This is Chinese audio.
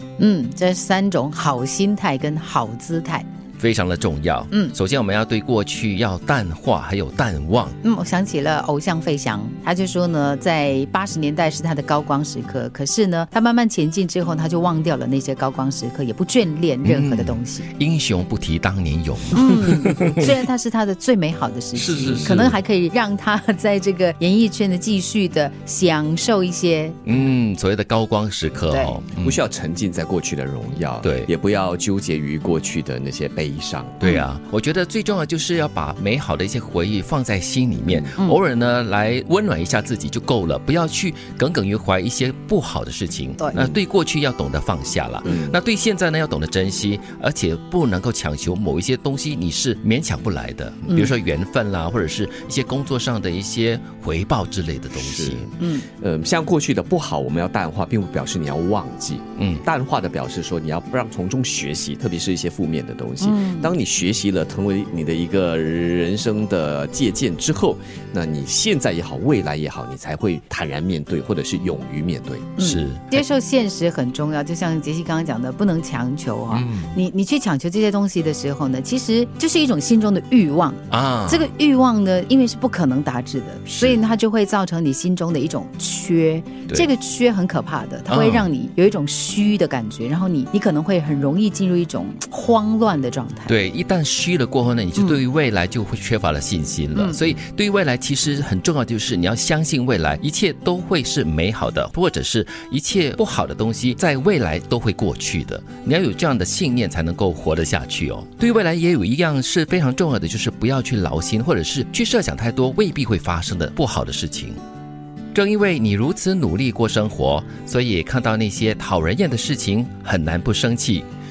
嗯，这三种好心态跟好姿态。非常的重要。嗯首先我们要对过去要淡化，还有淡忘。嗯，我想起了偶像费翔，他就说呢，在八十年代是他的高光时刻，可是呢，他慢慢前进之后，他就忘掉了那些高光时刻，也不眷恋任何的东西。嗯英雄不提当年勇，虽然他是他的最美好的时期，嗯 是是是可能还可以让他在这个演艺圈的继续的享受一些。嗯，所谓的高光时刻哦，嗯不需要沉浸在过去的荣耀，对也不要纠结于过去的那些悲伤。对啊，我觉得最重要就是要把美好的一些回忆放在心里面，偶尔呢来温暖一下自己就够了，不要去耿耿于怀一些不好的事情。对那对过去要懂得放下了，那对现在呢要懂得珍惜，而且不能够强求某一些东西，你是勉强不来的，比如说缘分啦，或者是一些工作上的一些回报之类的东西。嗯嗯，像过去的不好，我们要淡化，并不表示你要忘记。嗯淡化的表示说你要让从中学习，特别是一些负面的东西。嗯当你学习了，成为你的一个人生的借鉴之后，那你现在也好，未来也好，你才会坦然面对，或者是勇于面对。是，接受现实很重要，就像杰西刚刚讲的，不能强求哈、嗯你你去强求这些东西的时候呢，其实就是一种心中的欲望。啊，这个欲望呢，因为是不可能达至的，所以它就会造成你心中的一种缺。对这个缺很可怕的，它会嗯让你有一种虚的感觉，然后你你可能会很容易进入一种慌乱的状态。对，一旦虚了过后呢，你就对于未来就会缺乏了信心了。嗯所以，对于未来其实很重要，就是你要相信未来，一切都会是美好的，或者是一切不好的东西，在未来都会过去的。你要有这样的信念，才能够活得下去哦。对于未来也有一样是非常重要的，就是不要去劳心，或者是去设想太多未必会发生的不好的事情。正因为你如此努力过生活，所以看到那些讨人厌的事情很难不生气。